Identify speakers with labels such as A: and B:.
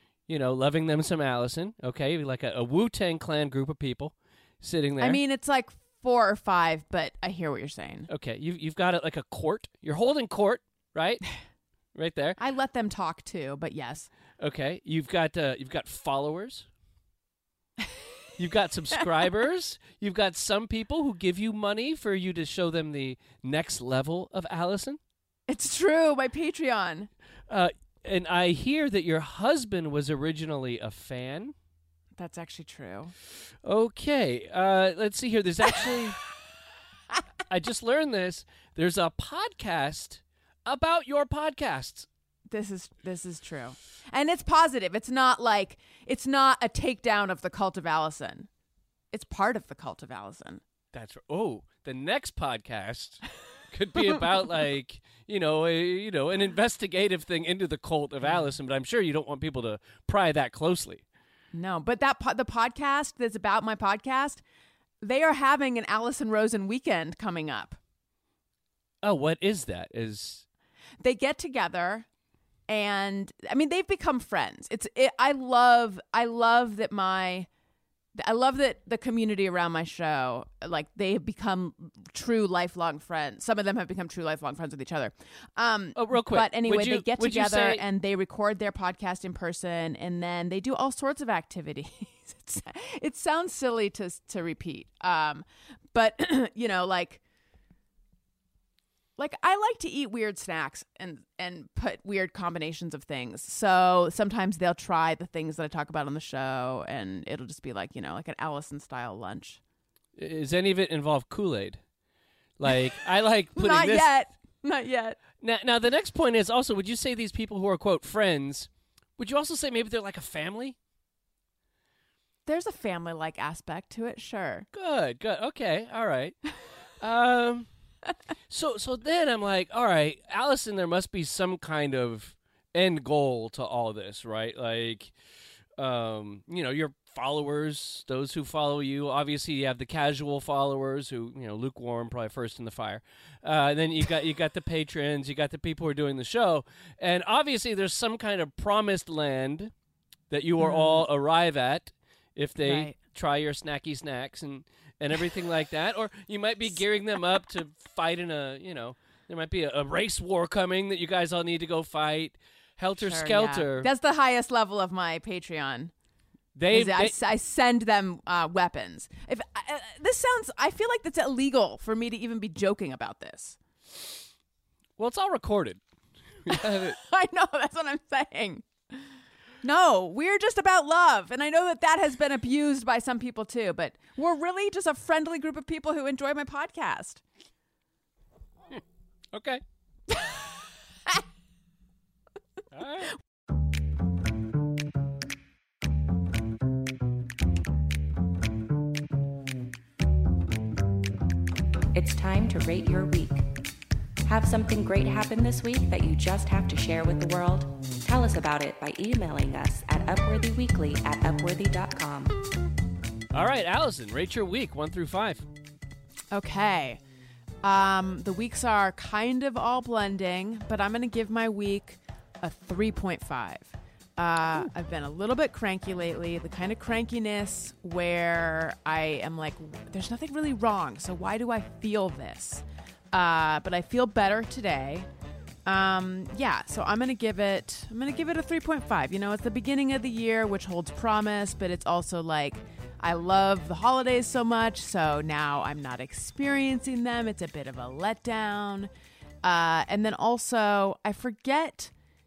A: you know, loving them some Alison. Okay, like a, a Wu Tang Clan group of people sitting there.
B: I mean, it's like four or five, but I hear what you're saying.
A: Okay, you've you've got it like a court. You're holding court, right? right there.
B: I let them talk too, but yes.
A: Okay, you've got uh, you've got followers. You've got subscribers. You've got some people who give you money for you to show them the next level of Alison.
B: It's true, my Patreon.
A: Uh, and I hear that your husband was originally a fan.
B: That's actually true.
A: Okay, uh, let's see here. There's actually, I just learned this. There's a podcast about your podcasts.
B: This is this is true. And it's positive. It's not like it's not a takedown of the cult of Alison. It's part of the cult of Alison.
A: That's oh, the next podcast could be about like you know a, you know an investigative thing into the cult of Alison, but I'm sure you don't want people to pry that closely.
B: No, but that po- the podcast that's about my podcast, they are having an Alison Rosen weekend coming up.
A: Oh, what is that? Is
B: They get together and I mean they've become friends. It's it, I love I love that my I love that the community around my show like they have become true lifelong friends. Some of them have become true lifelong friends with each other. Um
A: oh, real quick.
B: But anyway,
A: you,
B: they get together
A: say-
B: and they record their podcast in person, and then they do all sorts of activities. it sounds silly to to repeat, um, but you know, like like I like to eat weird snacks and and put weird combinations of things. So sometimes they'll try the things that I talk about on the show, and it'll just be like you know like an Alison style lunch.
A: Is any of it involve Kool Aid? Like I like putting
B: Not
A: this.
B: yet. Not yet.
A: Now, now the next point is also: Would you say these people who are quote friends? Would you also say maybe they're like a family?
B: There's a family like aspect to it, sure.
A: Good, good. Okay, all right. um, so so then I'm like, all right, Alison, there must be some kind of end goal to all this, right? Like, um, you know, your followers, those who follow you. Obviously, you have the casual followers who, you know, lukewarm, probably first in the fire. Uh, then you got you got the patrons, you got the people who are doing the show, and obviously, there's some kind of promised land that you will all arrive at if they
B: Right.
A: try your snacky snacks and and everything like that. Or you might be gearing them up to fight in a, you know, there might be a, a race war coming that you guys all need to go fight. Helter
B: Sure, yeah.
A: skelter.
B: That's the highest level of my Patreon.
A: They,
B: I,
A: they-
B: I send them uh, weapons. If uh, this sounds, I feel like that's illegal for me to even be joking about this.
A: well, it's all recorded. We have it.
B: I know that's what I'm saying. No, we're just about love, and I know that that has been abused by some people too. But we're really just a friendly group of people who enjoy my podcast. Hmm.
A: Okay. all right.
C: It's time to rate your week. Have something great happen this week that you just have to share with the world? Tell us about it by emailing us at upworthyweekly at upworthy.com.
A: All right, Alison, rate your week one through five.
B: Okay. Um, the weeks are kind of all blending, but I'm going to give my week a 3.5. Uh, I've been a little bit cranky lately, the kind of crankiness where I am like, there's nothing really wrong, so why do I feel this? Uh, but I feel better today. Um, yeah, so I'm gonna give it. I'm gonna give it a 3.5. You know, it's the beginning of the year, which holds promise, but it's also like I love the holidays so much, so now I'm not experiencing them. It's a bit of a letdown. Uh, and then also, I forget